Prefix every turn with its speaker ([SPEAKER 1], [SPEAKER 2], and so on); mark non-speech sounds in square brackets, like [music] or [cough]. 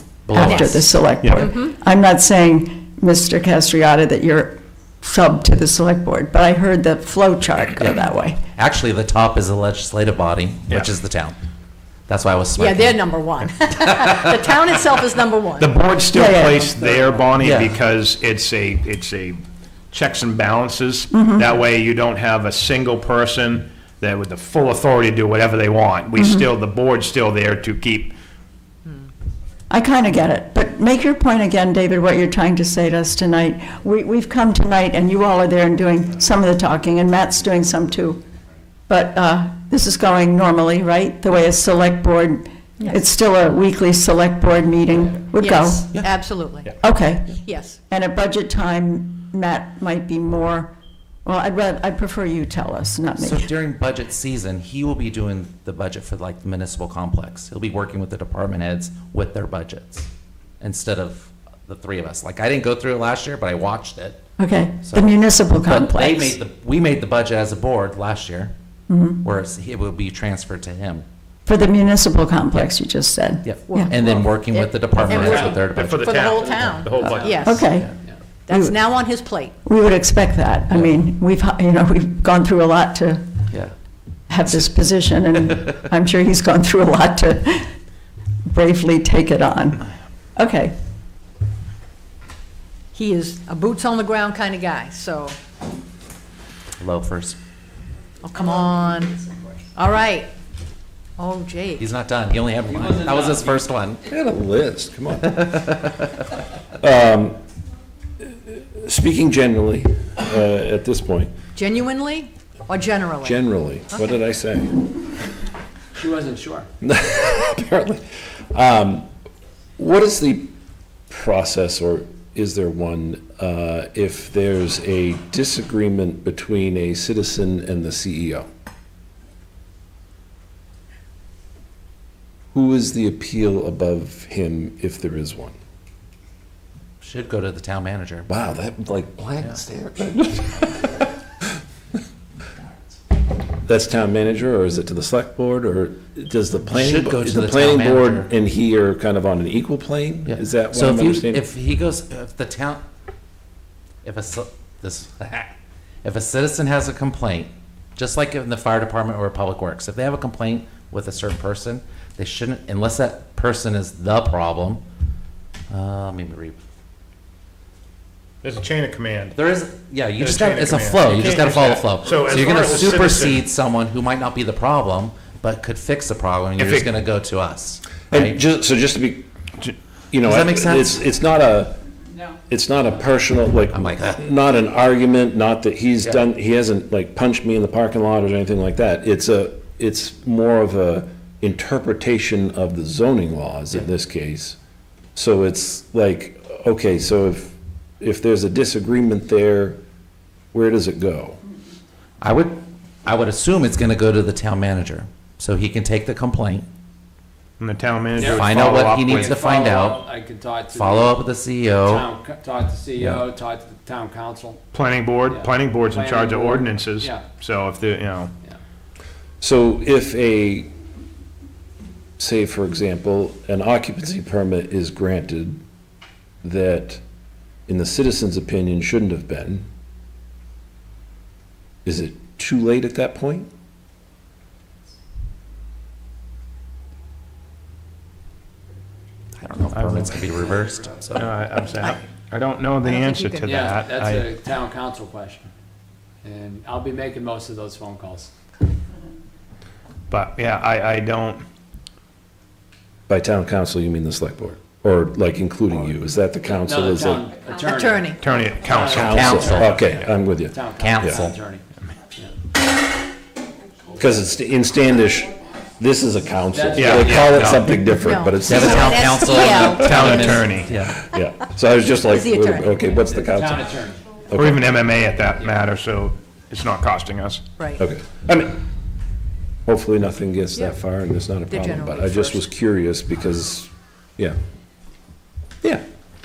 [SPEAKER 1] Below
[SPEAKER 2] after
[SPEAKER 1] us.
[SPEAKER 2] the select board. I'm not saying, Mr. Castriata, that you're sub to the select board, but I heard the flow chart go that way.
[SPEAKER 1] Actually, the top is the legislative body, which
[SPEAKER 3] Yeah.
[SPEAKER 1] is the town. That's why I was
[SPEAKER 4] Yeah,
[SPEAKER 1] smirking.
[SPEAKER 4] they're number one. [laughs] The town itself is number one.
[SPEAKER 3] The board's still
[SPEAKER 2] Yeah, yeah.
[SPEAKER 3] placed there, Bonnie,
[SPEAKER 1] Yeah.
[SPEAKER 3] because it's a, it's a checks and balances.
[SPEAKER 1] Mm-hmm.
[SPEAKER 3] That way you don't have a single person that with the full authority to do whatever they want.
[SPEAKER 1] Mm-hmm.
[SPEAKER 3] We still, the board's still there to keep,
[SPEAKER 2] I kind of get it, but make your point again, David, what you're trying to say to us tonight. We, we've come tonight, and you all are there and doing some of the talking, and Matt's doing some too. But uh, this is going normally, right? The way a select board, it's still a weekly select board meeting would go.
[SPEAKER 4] Yes, absolutely,
[SPEAKER 2] Okay.
[SPEAKER 4] yes.
[SPEAKER 2] And at budget time, Matt might be more, well, I'd rather, I'd prefer you tell us, not
[SPEAKER 1] So
[SPEAKER 2] me.
[SPEAKER 1] during budget season, he will be doing the budget for like the municipal complex. He'll be working with the department heads with their budgets instead of the three of us. Like, I didn't go through it last year, but I watched it.
[SPEAKER 2] Okay,
[SPEAKER 1] So-
[SPEAKER 2] the municipal
[SPEAKER 1] But they made
[SPEAKER 2] complex.
[SPEAKER 1] the, we made the budget as a board last year,
[SPEAKER 2] Mm-hmm.
[SPEAKER 1] whereas it will be transferred to him.
[SPEAKER 2] For the municipal complex, you just said.
[SPEAKER 1] Yep.
[SPEAKER 2] Yeah.
[SPEAKER 1] And then working with the department
[SPEAKER 4] And
[SPEAKER 1] heads with their
[SPEAKER 3] for the
[SPEAKER 1] budget.
[SPEAKER 4] For the
[SPEAKER 3] town.
[SPEAKER 4] whole town.
[SPEAKER 3] The whole budget.
[SPEAKER 4] Yes.
[SPEAKER 2] Okay.
[SPEAKER 4] That's now on his plate.
[SPEAKER 2] We would expect that. I mean, we've, you know, we've gone through a lot to
[SPEAKER 1] Yeah.
[SPEAKER 2] have this position, and I'm sure he's gone through a lot to bravely take it on. Okay,
[SPEAKER 4] He is a boots-on-the-ground kind of guy, so,
[SPEAKER 1] Loafers.
[SPEAKER 4] oh, come on. All right. Oh, gee.
[SPEAKER 1] He's not done. He only had one. That was his first one.
[SPEAKER 5] I had a list, come on. [laughs] Um, Speaking generally, uh, at this point,
[SPEAKER 4] Genuinely or generally?
[SPEAKER 5] generally, what did I say?
[SPEAKER 6] She wasn't sure.
[SPEAKER 5] [laughs] Apparently. Um, What is the process, or is there one, uh, if there's a disagreement between a citizen and the E CEO? Who is the appeal above him, if there is one?
[SPEAKER 1] Should go to the town manager.
[SPEAKER 5] Wow, that like blank
[SPEAKER 1] [laughs]
[SPEAKER 5] stare. That's town manager, or is it to the select board, or does the planning?
[SPEAKER 1] Should go
[SPEAKER 5] is
[SPEAKER 1] to the town
[SPEAKER 5] planning board
[SPEAKER 1] manager.
[SPEAKER 5] And he are kind of on an equal plane?
[SPEAKER 1] Yeah.
[SPEAKER 5] Is that what
[SPEAKER 1] so?
[SPEAKER 5] I'm
[SPEAKER 1] if you-
[SPEAKER 5] understanding?
[SPEAKER 1] If he goes, if the town, if a ci- this, [laughs] if a citizen has a complaint, just like in the fire department or public works, if they have a complaint with a certain person, they shouldn't, unless that person is the problem. Uh, let me read.
[SPEAKER 3] There's a chain of command.
[SPEAKER 1] There is, yeah, you
[SPEAKER 3] There's
[SPEAKER 1] just got,
[SPEAKER 3] chain of
[SPEAKER 1] it's a
[SPEAKER 3] command.
[SPEAKER 1] flow. You
[SPEAKER 3] You
[SPEAKER 1] just got
[SPEAKER 3] can't
[SPEAKER 1] to follow the
[SPEAKER 3] just-
[SPEAKER 1] flow.
[SPEAKER 3] so
[SPEAKER 1] So
[SPEAKER 3] as
[SPEAKER 1] you're going
[SPEAKER 3] far
[SPEAKER 1] to
[SPEAKER 3] as a citizen-
[SPEAKER 1] supersede someone who might not be the problem, but could fix the problem. You're
[SPEAKER 3] If
[SPEAKER 1] just
[SPEAKER 3] it-
[SPEAKER 1] going to go to us,
[SPEAKER 5] And
[SPEAKER 1] right?
[SPEAKER 5] ju, so just to be, ju- you know.
[SPEAKER 1] Does that
[SPEAKER 5] I-
[SPEAKER 1] make sense?
[SPEAKER 5] It's, it's not a, it's not a personal, like,
[SPEAKER 1] I'm like, "Ah."
[SPEAKER 5] not an argument, not that he's done, he hasn't like punched me in the parking lot or anything like that. It's a, it's more of a interpretation of the zoning laws in this case. So it's like, okay, so if, if there's a disagreement there, where does it go?
[SPEAKER 1] I would, I would assume it's going to go to the town manager, so he can take the complaint.
[SPEAKER 3] And the town manager
[SPEAKER 6] Yeah.
[SPEAKER 3] would
[SPEAKER 1] Find out what
[SPEAKER 3] follow up
[SPEAKER 1] he needs
[SPEAKER 3] with.
[SPEAKER 1] to find
[SPEAKER 6] Follow
[SPEAKER 1] out.
[SPEAKER 6] I could talk to. the
[SPEAKER 1] Follow up with the E CEO.
[SPEAKER 6] town co- Talk to CEO, talk to the town council.
[SPEAKER 3] Planning board,
[SPEAKER 6] Yeah.
[SPEAKER 3] planning board's in
[SPEAKER 6] Planning
[SPEAKER 3] charge of
[SPEAKER 6] board.
[SPEAKER 3] ordinances.
[SPEAKER 6] Yeah.
[SPEAKER 3] So if the, you know,
[SPEAKER 5] So if a, say for example, an occupancy permit is granted that, in the citizen's opinion, shouldn't have been, is it too late at that point?
[SPEAKER 1] I don't know if permits can be reversed, so.
[SPEAKER 3] uh, I'm saying, I don't know the
[SPEAKER 4] I don't think you
[SPEAKER 3] answer
[SPEAKER 4] can-
[SPEAKER 3] to
[SPEAKER 6] Yeah,
[SPEAKER 3] that.
[SPEAKER 6] that's
[SPEAKER 3] I-
[SPEAKER 6] a town council question. And I'll be making most of those phone calls.
[SPEAKER 3] But yeah, I, I don't,
[SPEAKER 5] By town council, you mean the select board? Or like including you? Is that the council?
[SPEAKER 6] No, the
[SPEAKER 5] Is it-
[SPEAKER 6] town attorney.
[SPEAKER 4] Attorney.
[SPEAKER 3] attorney, council.
[SPEAKER 5] Council,
[SPEAKER 1] Council.
[SPEAKER 5] okay, I'm with you.
[SPEAKER 6] Town
[SPEAKER 1] Council.
[SPEAKER 6] council attorney.
[SPEAKER 5] Because it's, in Standish, this is a council.
[SPEAKER 6] That's-
[SPEAKER 3] Yeah,
[SPEAKER 5] They call
[SPEAKER 3] yeah,
[SPEAKER 5] it
[SPEAKER 3] no.
[SPEAKER 5] something different,
[SPEAKER 4] No.
[SPEAKER 5] but it's,
[SPEAKER 1] They have a town
[SPEAKER 4] That's
[SPEAKER 1] council,
[SPEAKER 4] the
[SPEAKER 1] and town admin-
[SPEAKER 3] attorney.
[SPEAKER 1] Yeah,
[SPEAKER 5] yeah. So I was just like,
[SPEAKER 4] the attorney.
[SPEAKER 5] okay, what's the council?
[SPEAKER 6] Town attorney.
[SPEAKER 3] Or even MMA at that matter, so it's not costing us.
[SPEAKER 4] Right.
[SPEAKER 5] Okay. I mean, hopefully nothing gets that far and there's not a
[SPEAKER 4] They're
[SPEAKER 5] problem, but
[SPEAKER 4] generally
[SPEAKER 5] I just
[SPEAKER 4] first.
[SPEAKER 5] was curious because, yeah. Yeah.